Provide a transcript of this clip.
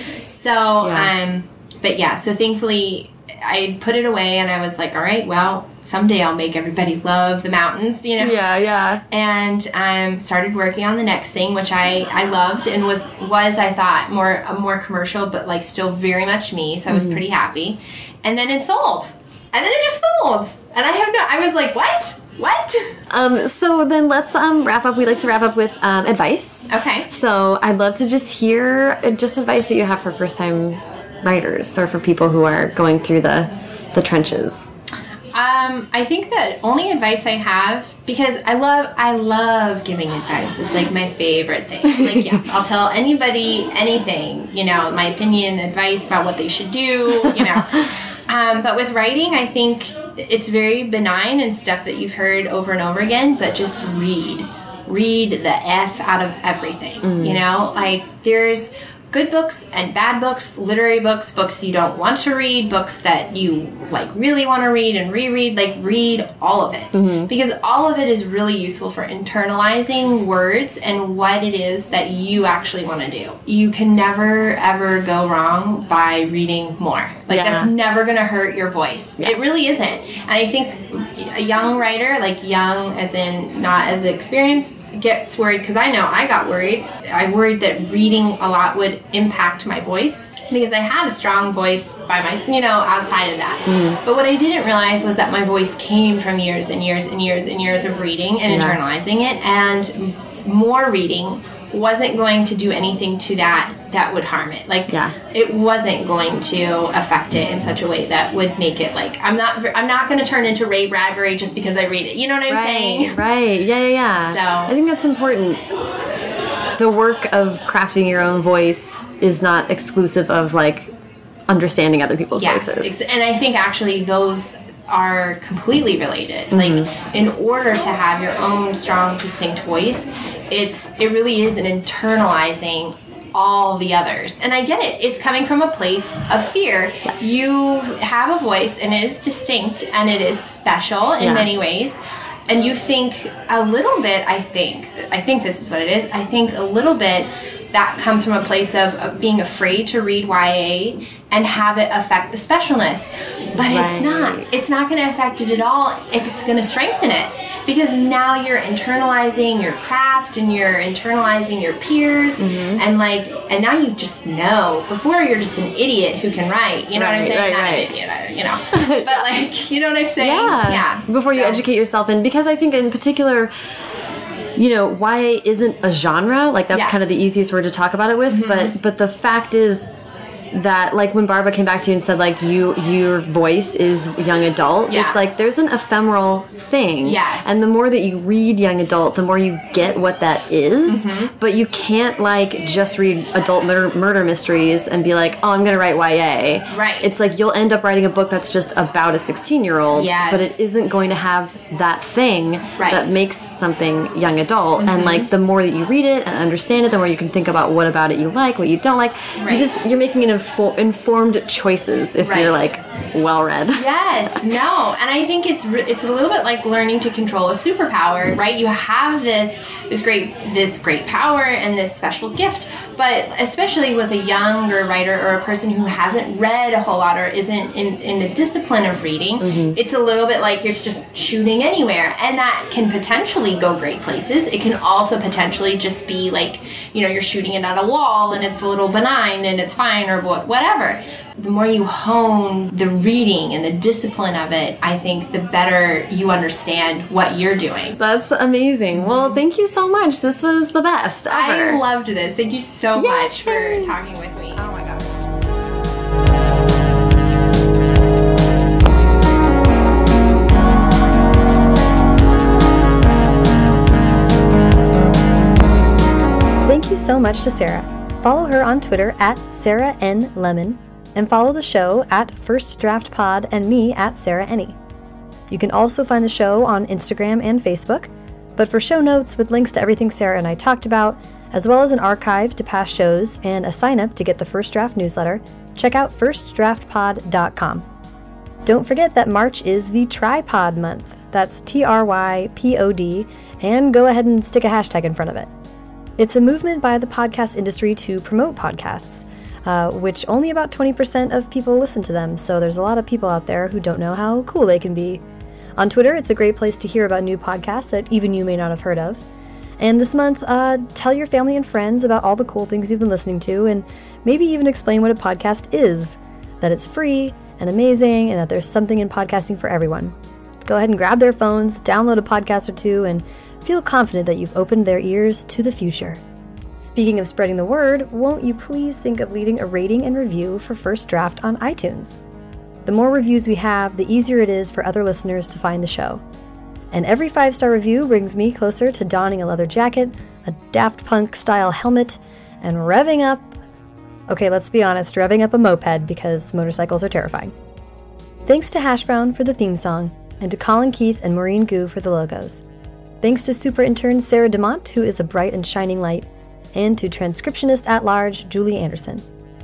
So, Yeah. um, but yeah, so thankfully I put it away and I was like, all right, well, someday I'll make everybody love the mountains, you know? Yeah, yeah. and um, started working on the next thing, which I, I loved and was was I thought more more commercial, but like still very much me. So I was pretty happy. And then it sold, and then it just sold, and I have no. I was like, what? What? Um, so then let's um, wrap up. We like to wrap up with um, advice. Okay. So I'd love to just hear uh, just advice that you have for first time writers or for people who are going through the the trenches. Um, I think that only advice I have because I love I love giving advice. It's like my favorite thing. Like yes, I'll tell anybody anything, you know, my opinion, advice about what they should do, you know. Um, but with writing, I think it's very benign and stuff that you've heard over and over again. But just read, read the f out of everything. You know, like there's good books and bad books, literary books, books you don't want to read, books that you like really want to read and reread, like read all of it. Mm-hmm. Because all of it is really useful for internalizing words and what it is that you actually want to do. You can never ever go wrong by reading more. Like Yeah. that's never going to hurt your voice. It really isn't. And I think a young writer, like young as in not as experienced, gets worried because I know I got worried. I worried that reading a lot would impact my voice because I had a strong voice by my, you know, outside of that. Mm. But what I didn't realize was that my voice came from years and years and years and years of reading and Yeah. internalizing it, and more reading wasn't going to do anything to that that would harm it. Like Yeah. it wasn't going to affect it in such a way that would make it like I'm not I'm not going to turn into Ray Bradbury just because I read it. You know what I'm saying? Right. Yeah, yeah, yeah. So- I think that's important. The work of crafting your own voice is not exclusive of like understanding other people's Yes, voices. and I think actually those are completely related. Mm-hmm. Like in order to have your own strong, distinct voice, it's it really is an internalizing all the others. And I get it. It's coming from a place of fear. You have a voice and it is distinct and it is special in Yeah. many ways. And you think a little bit, I think, I think this is what it is. I think a little bit that comes from a place of, of being afraid to read YA and have it affect the specialness. But right. it's not. It's not going to affect it at all. It's going to strengthen it because now you're internalizing your craft and you're internalizing your peers mm-hmm. and like and now you just know. Before you're just an idiot who can write. You know right, what I'm saying? Right, not right. an idiot, you know. but like, you know what I'm saying? Yeah. yeah. Before you educate yourself, and because I think in particular you know, YA isn't a genre. Like that's yes. kind of the easiest word to talk about it with. Mm -hmm. But but the fact is that like when Barbara came back to you and said like you your voice is young adult, yeah. it's like there's an ephemeral thing. Yes. And the more that you read young adult, the more you get what that is. Mm -hmm. But you can't like just read adult murder, murder mysteries and be like, oh, I'm gonna write YA. Right. It's like you'll end up writing a book that's just about a 16 year old. Yes. But it isn't going to have that thing right. that makes something young adult. Mm -hmm. And mm-hmm. like the more that you read it and understand it, the more you can think about what about it you like, what you don't like. Right. You just you're making an info informed choices if right. you're like well read. Yes, no, and I think it's it's a little bit like learning to control a superpower, right? You have this this great this great power and this special gift, but especially with a younger writer or a person who hasn't read a whole lot or isn't in in the discipline of reading, mm-hmm. it's a little bit like you're just shooting anywhere, and that can potentially go great places. It can also potentially just be like you know you're shooting it at a wall and it's a little benign and it's fine or whatever whatever. The more you hone the reading and the discipline of it, I think the better you understand what you're doing. That's amazing. Well, thank you so much. This was the best ever. I loved this. Thank you so Yay. much for talking with me. Oh my gosh. Thank you so much to Sarah. Follow her on Twitter at Sarah N. Lemon, and follow the show at First Draft Pod and me at Sarah Enni. You can also find the show on Instagram and Facebook, but for show notes with links to everything Sarah and I talked about, as well as an archive to past shows and a sign up to get the First Draft newsletter, check out firstdraftpod.com. Don't forget that March is the Trypod month. That's T R Y P O D, and go ahead and stick a hashtag in front of it. It's a movement by the podcast industry to promote podcasts, uh, which only about 20% of people listen to them, so there's a lot of people out there who don't know how cool they can be. On Twitter, it's a great place to hear about new podcasts that even you may not have heard of. And this month, uh, tell your family and friends about all the cool things you've been listening to, and maybe even explain what a podcast is that it's free and amazing, and that there's something in podcasting for everyone. Go ahead and grab their phones, download a podcast or two, and feel confident that you've opened their ears to the future. Speaking of spreading the word, won't you please think of leaving a rating and review for First Draft on iTunes? The more reviews we have, the easier it is for other listeners to find the show. And every five star review brings me closer to donning a leather jacket, a Daft Punk style helmet, and revving up. Okay, let's be honest, revving up a moped because motorcycles are terrifying. Thanks to Hash Brown for the theme song, and to Colin Keith and Maureen Gu for the logos. Thanks to super intern Sarah DeMont, who is a bright and shining light, and to transcriptionist at large Julie Anderson.